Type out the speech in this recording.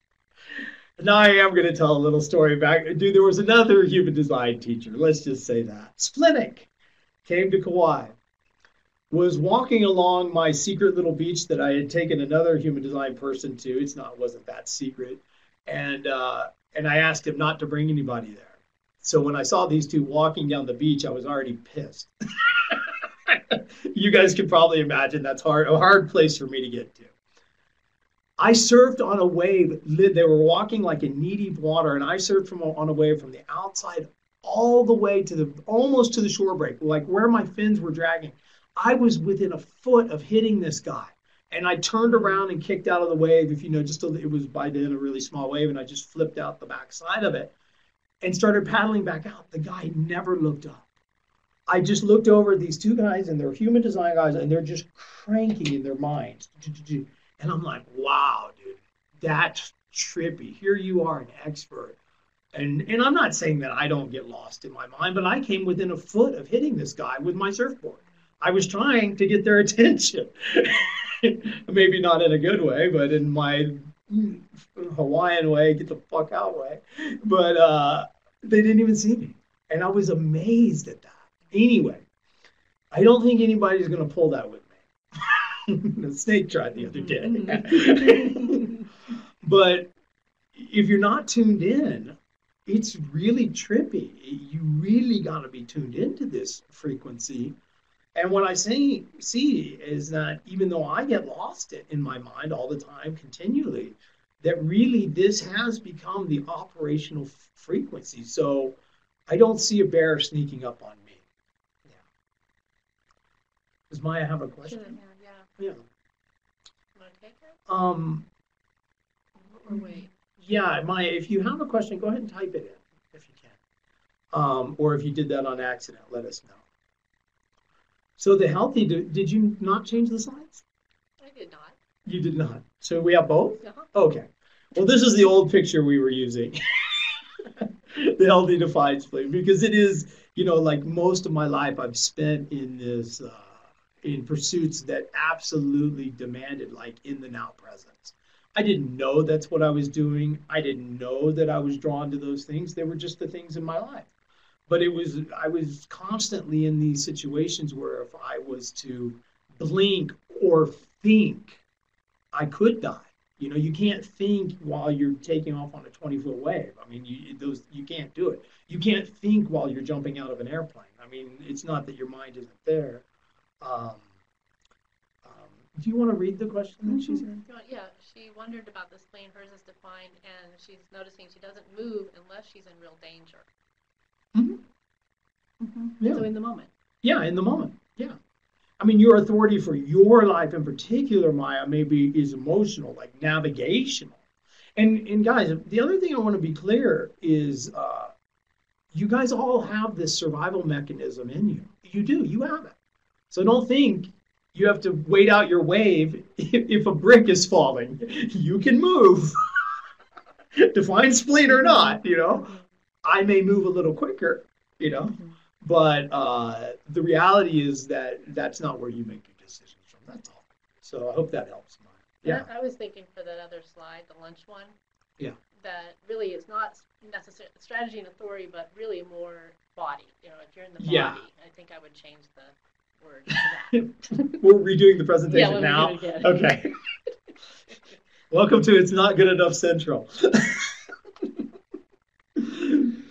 now I am going to tell a little story back. Dude, there was another human design teacher. Let's just say that. Splenic came to Kauai, was walking along my secret little beach that I had taken another human design person to. It's not wasn't that secret, and uh, and I asked him not to bring anybody there. So when I saw these two walking down the beach, I was already pissed. you guys can probably imagine that's hard a hard place for me to get to. I surfed on a wave. They were walking like in knee deep water, and I surfed from on a wave from the outside all the way to the almost to the shore break, like where my fins were dragging. I was within a foot of hitting this guy and I turned around and kicked out of the wave. If you know, just a, it was by then a really small wave, and I just flipped out the back side of it and started paddling back out. The guy never looked up. I just looked over these two guys, and they're human design guys, and they're just cranking in their minds. And I'm like, wow, dude, that's trippy. Here you are, an expert. And, and I'm not saying that I don't get lost in my mind, but I came within a foot of hitting this guy with my surfboard. I was trying to get their attention. maybe not in a good way, but in my Hawaiian way, get the fuck out way. But uh, they didn't even see me. And I was amazed at that. Anyway, I don't think anybody's going to pull that with me. the snake tried the other day. but if you're not tuned in, it's really trippy. You really got to be tuned into this frequency and what I see see is that even though I get lost in my mind all the time, continually, that really this has become the operational frequency. So I don't see a bear sneaking up on. Does Maya have a question? yeah. Yeah. Want to take it? Um. Or wait? Yeah, Maya, if you have a question, go ahead and type it in if you can. Um, or if you did that on accident, let us know. So the healthy, did you not change the slides? I did not. You did not. So we have both? Uh-huh. Okay. Well, this is the old picture we were using. the healthy defined spleen because it is, you know, like most of my life I've spent in this uh, in pursuits that absolutely demanded like in the now presence. I didn't know that's what I was doing. I didn't know that I was drawn to those things. They were just the things in my life. But it was I was constantly in these situations where if I was to blink or think, I could die. You know, you can't think while you're taking off on a 20 foot wave. I mean, you those you can't do it. You can't think while you're jumping out of an airplane. I mean, it's not that your mind isn't there. Um, um, do you want to read the question that she's in? Yeah, she wondered about the spleen. Hers is defined, and she's noticing she doesn't move unless she's in real danger. Mm-hmm. Yeah. So in the moment. Yeah, in the moment. Yeah. I mean, your authority for your life in particular, Maya, maybe is emotional, like navigational. And and guys, the other thing I want to be clear is uh, you guys all have this survival mechanism in you. You do. You have it. So don't think you have to wait out your wave if, if a brick is falling. You can move. Define spleen or not, you know. I may move a little quicker, you know. But uh, the reality is that that's not where you make your decisions from. That's all. So I hope that helps. Yeah. I, was thinking for that other slide, the lunch one. Yeah. That really is not necessarily strategy and authority, but really more body. You know, if you're in the body, Yeah. I think I would change the word. We're redoing the presentation me now. do it again. Okay. Welcome to It's Not Good Enough Central.